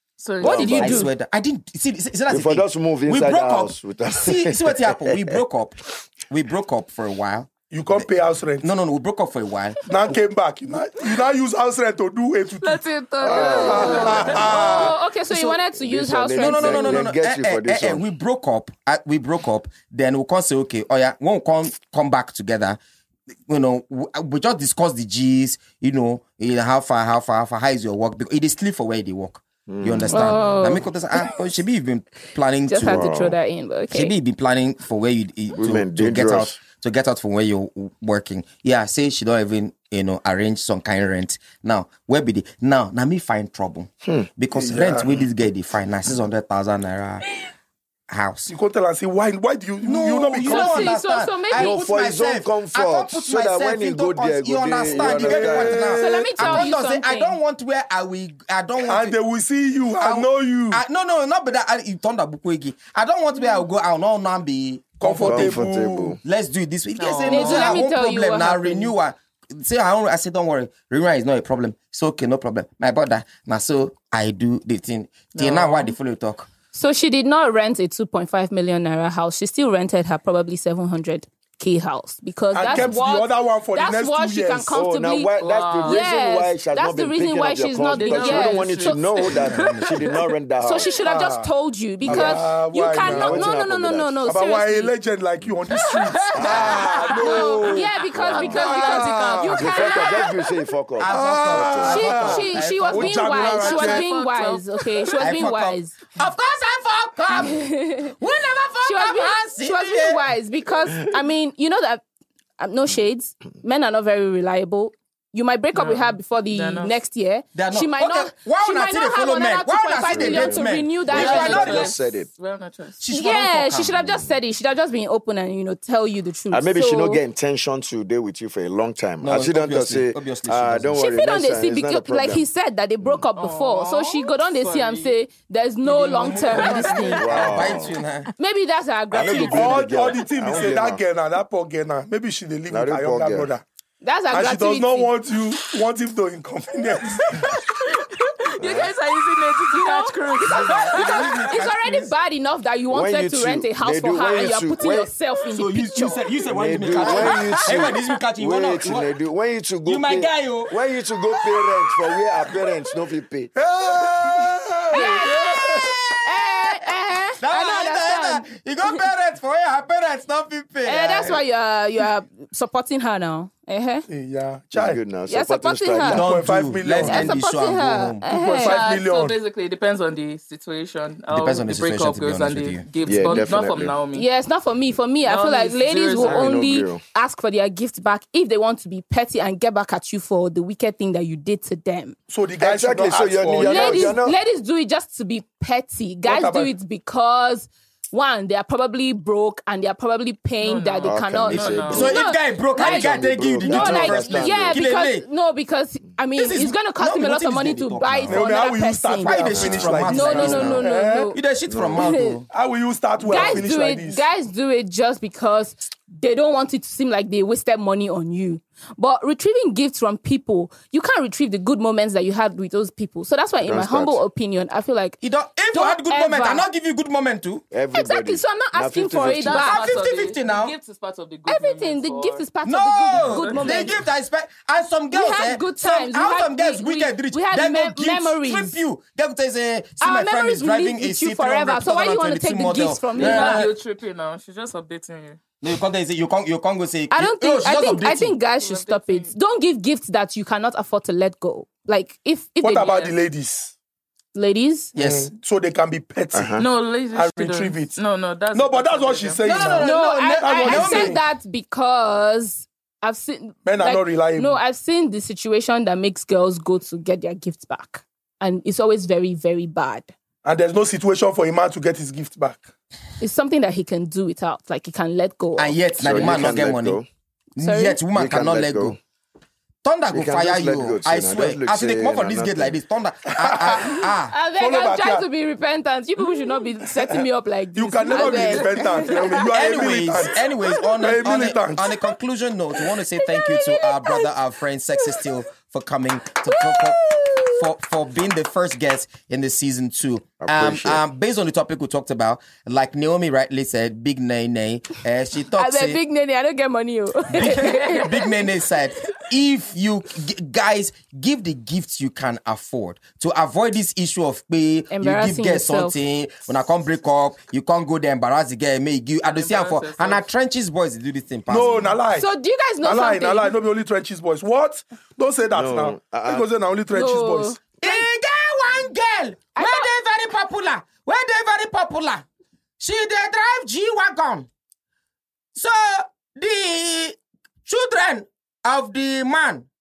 So What did you I do? swear down. I didn't see. see, see that's If I the thing. just move we inside broke the up. house with that- see, see what happened. We broke up. We broke up for a while. you can't pay house rent. No, no, no. We broke up for a while. Now came back. You now, you now use house rent to do eight to two. Let it talk. Ah. Oh, okay. So, you wanted to use this one house is- rent. no, no, no, Then- no, no, then no. get Eh, you eh, for this eh, eh, one. we broke up. Uh, we broke up. Then we can say, okay, oh yeah, when we can come back together, you know, we, we just discuss the G's. You know, you know, how far, how far, how far, how is your work? Because it is sleep for where they work. Mm. You understand? Oh. Now, make up this. Ah, oh, Shebi, you've been planning Just to. had to throw that in. But okay. Shebi, you've been planning for where you you- to, Women, to get dangerous. out to get out from where you're working. Yeah, say she don't even you know arrange some kind of rent. Now where be the now? Now me find trouble Hmm. because rent with this guy they find now six hundred thousand naira house. You can't tell and say why why do you you will not be you comfortable. don't see, so- understand. so maybe- I No, put for his own myself- comfort, I can't put so that myself when he into go cons- there, you go there, you understand. You get the point now. understand. So let me tell I you can't just say I something. don't want where I will. I don't want. And they will see you and know you. I, no, no, not but that. I, you turned that book again. I don't want where I will go. I will not now be comfortable. Comfortable. Comfortable. Let's do it this way. You No. can say Hey, no, so it's let our me own tell you problem. what Now happened. renew. her. Say I, own, I say don't worry. Renewal is not a problem. It's okay, no problem. My brother. Now so I do the thing. Till now, why the follow talk? So she did not rent a 2.5 million naira house. She still rented her probably 700 k house because And that's kept the what other one for the that's next what two she can years. Oh, now comfortably. why, that's the reason Yes, why she has that's not been the reason picking why up your she's calls not been- because she yes. wouldn't want you So- to know that she did not rent that so house. she should have just told you because Ah, you why now? cannot. Wetin No, no, no, happened no, with no, that? no. About why a seriously. legend like you on the streets. ah, No. no. Yeah, because because Ah. because you You fuck up. cannot. Ah, Just you say you fuck Ah, up. ah, I fuck up. She she I she fuck was up. being Ujjayi wise. She was Raja. being wise. Okay, she was I being fuck up. wise. Of course, I fuck up. we never fuck she was being, she was being wise because I mean, you know that um, no shades. Men are not very reliable. You might break up with her before the They're not. next year. They are not. She might Okay, not. why she una might still not dey have follow men? another Why una still 2.5 dey million date to men? renew Why that. una relationship. She just said it. Well, not trust. She yeah, she should have just said it. She should have just been open and you know tell you the truth. And maybe she So- not get intention to deal with you for a long time. No, and she don't just obviously- say, obviously she ah, doesn't. don't She worry. fit on next the time, sea it's not a because, like problem." he said, that they broke up before, so she go down the sea and say, sorry. "There's no long term in this thing." Bite you now. Maybe that's her I no go gratitude. blame All, the girl. all the team I is won't say blame that her. girl now, that poor girl now. Maybe she dey live Na with her that poor younger girl. brother. That's her And she gratitude. does not want you want him to inconvenience. You guys are using it to catch crew. It's already bad enough that you wanted you to two- rent a house they for do- her when and you you're two- putting when- yourself in the picture. you said They do. When you two- want Wait, they do. When you to go You my pay, guy, oh. When you to go pay rent for where our parents no fit pay. Hey! Eh, eh, I don't understand. You got parents for her parents. parents not fit pay. Eh, that's why you are you are supporting her now. Uh-huh. Yeah, It's child. good now. Yeah, supporting her. strategy. No. Don't 1.5 do. million. Let's Yeah, end the show supporting and go her. home. Eh. 2.5 Yeah, so million. basically, it depends on the situation. how Depends on the situation, breakup to be goes honest and with the you. gifts, Yeah, but not definitely. from Naomi. Yeah, it's not for me. For me, I No, feel like it's ladies zero, will zero. only No grill. ask for their gift back if they want to be petty and get back at you for the wicked thing that you did to them. So the guy Exactly, should not so ask you're- for you're it. not- ladies, you're not- ladies do it just to be petty. Guys do about- it because one, they are probably broke and they are probably paying that they How can cannot. they say no. broke? So No, if guy broke and the like- guy take you, the No, No, gift to like, the first time. yeah, Kill a because leg. no, because I mean, This is- it's gonna cost no, him a but lot this of is money the to talk buy now. for No, no, how another will you start person. where Why I they finish finish like from this? mouth No, no, like no, this no, now? Eh? no, You no. the shit from mouth. oh. How will you start where I Guys finish do like it. this? Guys do it just because they don't want it to seem like they wasted money on you. But retrieving gifts from people, you can't retrieve the good moments that you had with those people. So that's why, in my That's that. humble opinion, I feel like You don't, if I Don't had good moment, ever. I'll not give you good moment too. Everybody. Exactly, so I'm not Now asking for 50-50. it back. Ah, Part of the- 50-50 now. The gift is part of the good everything, the moments, gift or- is part of the No, good, good they moment. give that respect. And some girls, had eh, good some, times. We how had- some girls we- wicked rich, we had they mem- go memories. gifts, trip you. They go tell say, see Our my friend is memories will driving a live with you C300 forever. So why you wanna take the 2022 model. gifts from She's Yeah. not guilt tripping now. She's just updating you. No, you can't say you can't you can't go say. I don't you- think. oh, I she's think. just I think updating. guys should stop it. Don't give gifts that you cannot afford to let go. Like if if What they, about the ladies? ladies, Yes. Mm, So they can be petty. No, ladies. I'll shouldn't. retrieve it. No, no, that's No, but that's what she's saying. No, no, now. no, no, I, that's I, what I Naomi- said that because I've seen Men are like, not reliable. No, I've seen the situation that makes girls go to get their gifts back, and it's always very very bad. And there's no situation for a man to get his gift back. It's something that he can do without, like he can let go. of. And yet, now So the you man can not get let money. go. Sorry? Yet, woman You can cannot let let go. go. Thunder go can fire just let go, you. I Tina. swear. Just look As you dey come sane from and this gate nothing. like this, thunder. Ah, ah, ah. I beg, Follow I'm back trying here. to be repentant. You people should not be setting me up like this. You can never be I beg. repentant. Naomi. You are a Anyways, militant. anyways, on Very a, on, a, militant. on a conclusion note, we want to say thank you to our brother, our friend, Sexy Steel, for coming to, for, for, for, for being the first guest in the season two. Um, Appreciate. um, based on the topic we talked about, like Naomi rightly said, big nay nay. Uh, she I talks beg, big nanny. I don't get money. oh. yo. big, big Nene said, if you g- guys give the gifts you can afford to avoid this issue of pay, you give Embarrassing girl yourself. something, when I can't break up, you can't go there embarrass the girl, make you I don't see am for Embarrass and I yourself. trenches boys dey do this thing. pass No, me. na lie. so do you guys know na lie, na something? lie. No be only trenches boys. What? Don't say that No, now. uh-uh. Because they're only trenches No. boys. E get one girl wey thought- dey very popular wey dey very popular she dey drive g wagon so the children of the man